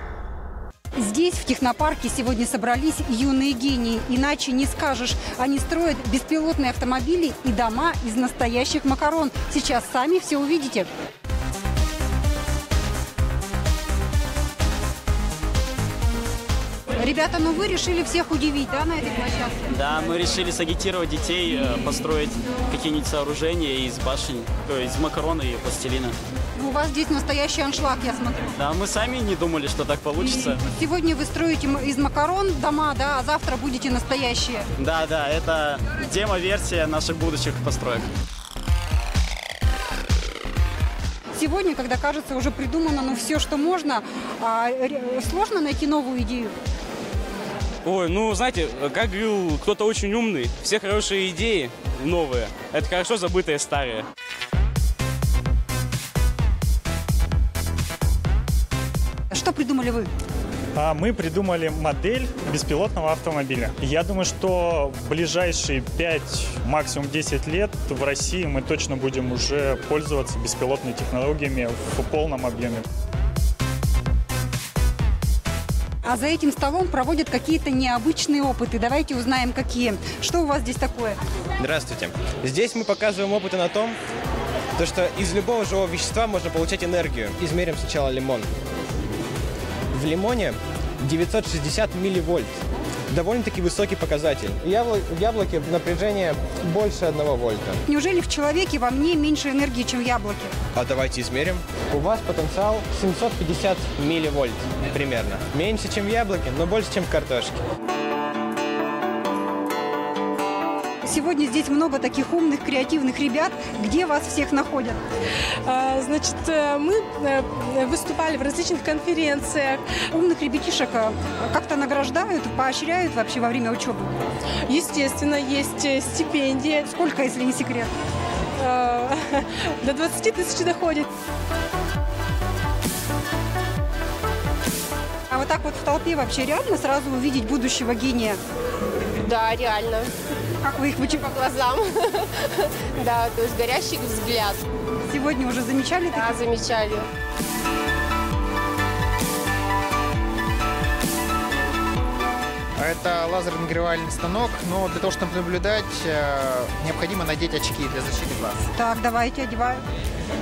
Здесь, в технопарке, сегодня собрались юные гении. Иначе не скажешь. Они строят беспилотные автомобили и дома из настоящих макарон. Сейчас сами все увидите. Ребята, ну вы решили всех удивить, да, на этой площадке? Да, мы решили сагитировать детей, э, построить какие-нибудь сооружения из башен, то есть из макарона и пластилина. У вас здесь настоящий аншлаг, я смотрю. Да, мы сами не думали, что так получится. Сегодня вы строите из макарон дома, да, а завтра будете настоящие. Да, да, это демо-версия наших будущих построек. Сегодня, когда кажется уже придумано ну, все, что можно, а, сложно найти новую идею. Ой, ну, знаете, как говорил кто-то очень умный, все хорошие идеи новые, это хорошо забытые старые. Что придумали вы? А Мы придумали модель беспилотного автомобиля. Я думаю, что в ближайшие 5, максимум 10 лет в России мы точно будем уже пользоваться беспилотными технологиями в полном объеме. А за этим столом проводят какие-то необычные опыты. Давайте узнаем, какие. Что у вас здесь такое? Здравствуйте. Здесь мы показываем опыты на том, то, что из любого живого вещества можно получать энергию. Измерим сначала лимон. В лимоне 960 милливольт. Довольно-таки высокий показатель. В ябло- в яблоке напряжение больше 1 вольта. Неужели в человеке во мне меньше энергии, чем в яблоке? А давайте измерим. У вас потенциал 750 милливольт примерно. Меньше, чем в яблоке, но больше, чем в картошке. Сегодня здесь много таких умных, креативных ребят. Где вас всех находят? А, Значит, э, мы э, выступали в различных конференциях. Умных ребятишек а, как-то награждают, поощряют вообще во время учебы. Естественно, есть э, стипендии. Сколько, если не секрет? Э, До 20 тысяч доходит. А вот так вот в толпе вообще реально сразу увидеть будущего гения? Да, реально. Как вы их вычи- По глазам. Да, то есть горящий взгляд. сегодня уже замечали? Да, замечали. Это лазерно-нагревательный станок, но для того, чтобы наблюдать, э, необходимо надеть очки для защиты глаз. Так, давайте, одеваю.